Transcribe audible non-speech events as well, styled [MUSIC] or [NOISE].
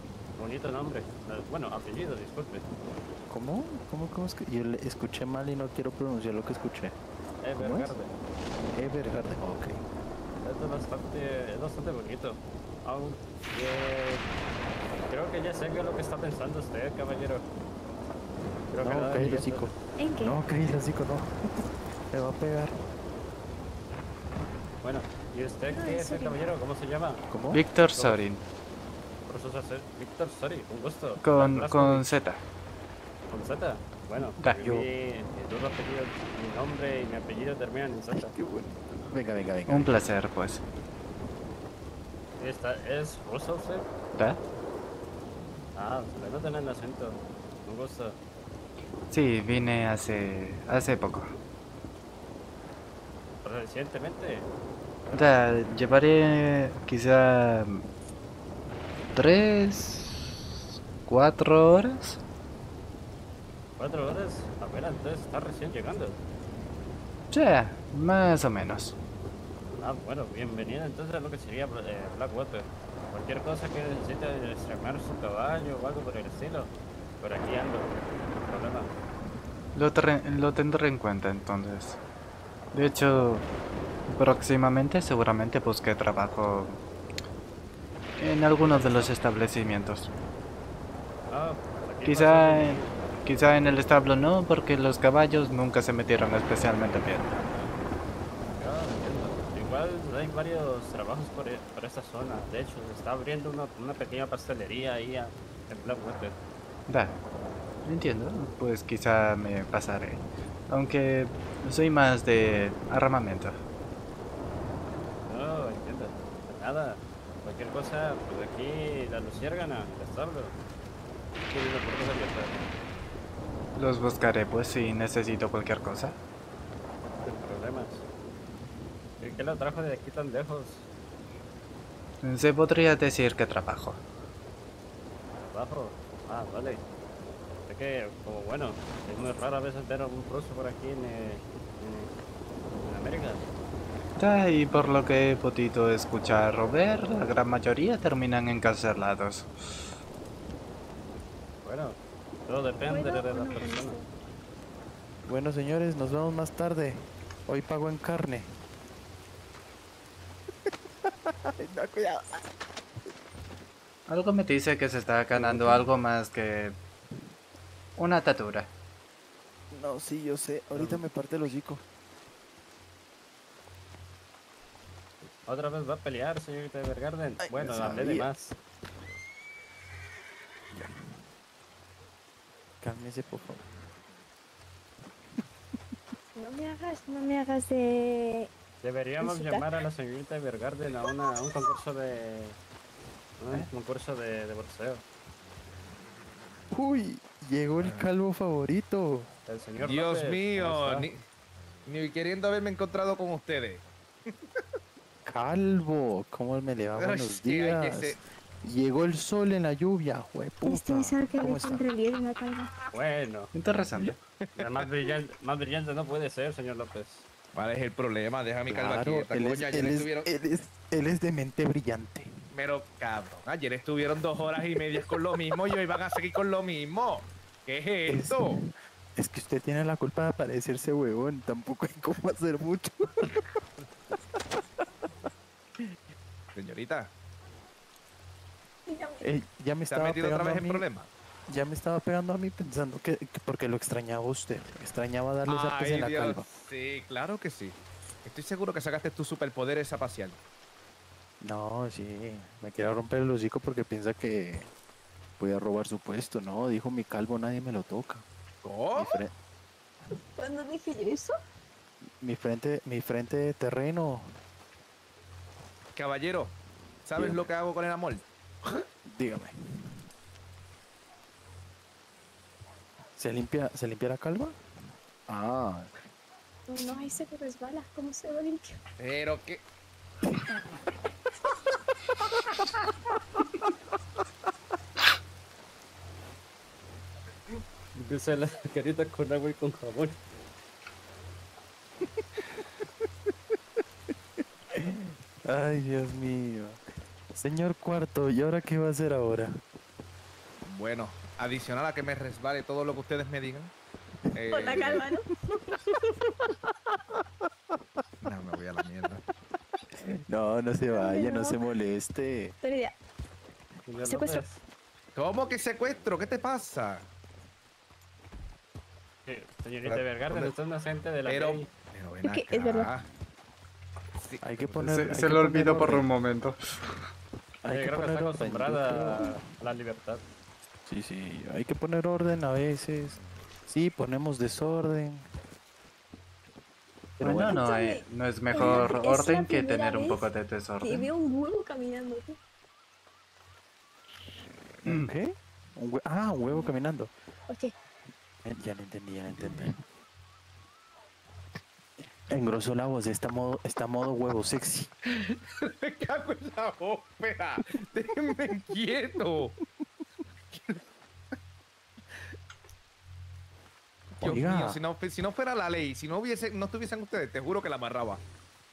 bonito nombre. Eh, Bueno, apellido, disculpe. ¿Cómo? ¿Cómo, cómo es que? Yo le escuché mal y no quiero pronunciar lo que escuché. Evergarden. Evergarden, ok. Es bastante, es bastante bonito. Aunque creo que ya sé qué es lo que está pensando usted, caballero. Creo que No, caí el hocico. ¿En qué? No, caí el hocico, no. [LAUGHS] Me va a pegar. Bueno, ¿y usted qué ¿en es el caballero? ¿Cómo se llama? ¿Cómo? Víctor Sorin, Víctor Sori, un gusto. con, con Z. ¿Con Z? Bueno, Yo- apellidos, mi nombre y mi apellido terminan en Z. Qué bueno. Venga, venga, venga. Un placer, pues. Esta es ruso usted. ¿Verdad? Ah, nota en el acento. Un gusto. Sí, vine hace, hace poco. Recientemente. Da, llevaré quizá tres, cuatro horas. Cuatro horas. Apenas entonces está recién llegando. Ya, más o menos. Ah, bueno, bienvenida entonces a lo que sería eh, Blackwater. Cualquier cosa que necesite estrenar su caballo o algo por el estilo, por aquí ando, no hay problema. Lo, lo tendré en cuenta entonces. De hecho, próximamente seguramente busque trabajo en algunos de los establecimientos. Ah, pues Quizá, en- quizá en el establo no, porque los caballos nunca se metieron especialmente bien. Ah, igual hay varios trabajos por, e- por esta zona. De hecho, se está abriendo una, una pequeña pastelería ahí a- en Blackwater. Da, entiendo, pues quizá me pasaré. Aunque soy más de armamento. No, entiendo. Pues Nada, cualquier cosa, pues aquí la luciérgana, les hablo. Aquí las puertas abiertas, Los buscaré pues si necesito cualquier cosa. sin problemas. ¿Y qué lo trajo de aquí tan lejos? Se podría decir que trabajo. Abajo. Ah, vale. Es que, como bueno, es muy raro a veces ver algún ruso por aquí en, eh, en, en América. Da, y por lo que he podido escuchar o ver, la gran mayoría terminan encarcelados. Todo depende de ¿Puedo la persona. Bueno, señores, nos vemos más tarde. Hoy pago en carne. [LAUGHS] No, cuidado. Algo me dice que se está ganando algo más que una atadura. No, sí, yo sé. Ahorita me parte el hocico. ¿Otra vez va a pelear, señorita Evergarden? Ay, bueno, no hablé de más. Cálmese, por favor. [LAUGHS] No me hagas, no me hagas de... Deberíamos llamar a la señorita Evergarden a, una, a un concurso de... Un ¿Eh? concurso de, de boxeo. Uy, llegó el calvo favorito. El señor Dios López, ¿cómo mío, ni, ni queriendo haberme encontrado con ustedes. Calvo, ¿cómo me le va? Buenos días. Llegó el sol en la lluvia, hueputa. Este es el que ¿Cómo le está? en realidad una calva. Bueno, Interesante. el más brillante, más brillante no puede ser, señor López. ¿Cuál es el problema? Deja mi calva Claro, quieta, él es, coño. Ayer él, es, estuvieron... él es- él es de mente brillante. Pero cabrón, ayer estuvieron dos horas y media con lo mismo y hoy van a seguir con lo mismo. ¿Qué es Es- esto? Es que usted tiene la culpa de parecerse huevón, tampoco hay cómo hacer mucho. Señorita, Eh, ya me ¿se ha estaba metido otra vez en problemas? ya me estaba pegando a mí pensando que, que porque lo extrañaba usted, extrañaba darle zapes en la Dios. calva. Sí, claro que sí. Estoy seguro que sacaste tus superpoderes a pasear. No, sí, me quiere romper el hocico porque piensa que voy a robar su puesto, no, dijo mi calvo, nadie me lo toca. ¿Cómo? fre- ¿Cuándo dije yo eso? mi frente, mi frente de terreno, Caballero, ¿sabes Dígame. lo que hago con el amor? [LAUGHS] dígame. ¿Se limpia, ¿Se limpia la calva? Ah, No, ahí se te resbala. ¿Cómo se va a limpiar? Pero que... Dice la carita con agua y con jabón. ay Dios mío. Señor Cuarto, ¿y ahora qué va a hacer ahora? Bueno, adicional a que me resbale todo lo que ustedes me digan. Con la eh, calva, ¿no? [LAUGHS] No, me voy a la mierda. No, no se vaya, no no. se moleste. Idea. Secuestro. ¿Cómo que secuestro? ¿Qué te pasa? Sí, Señorita ¿dónde- usted es una gente de la Pero, ley. pero ven Es que acá. es verdad. Sí, Hay que poner. Se, hay se que lo olvidó por un momento. Hay que que poner está acostumbrada a la libertad. Sí, sí, hay que poner orden a veces. Sí, ponemos desorden. Pero Bueno, bueno, no, hay- Escúchame, no es mejor es orden que tener un poco de Y desorden. veo un huevo caminando. ¿qué? Un hue- ah, un huevo caminando. Ok. Eh, Ya lo entendí, ya lo entendí. Engrosó la voz, está modo, está modo huevo sexy. [LAUGHS] Me cago en la ópera. Déjenme quieto. Dios mío, si no, si no fuera la ley, si no hubiese, no estuviesen ustedes, te juro que la amarraba.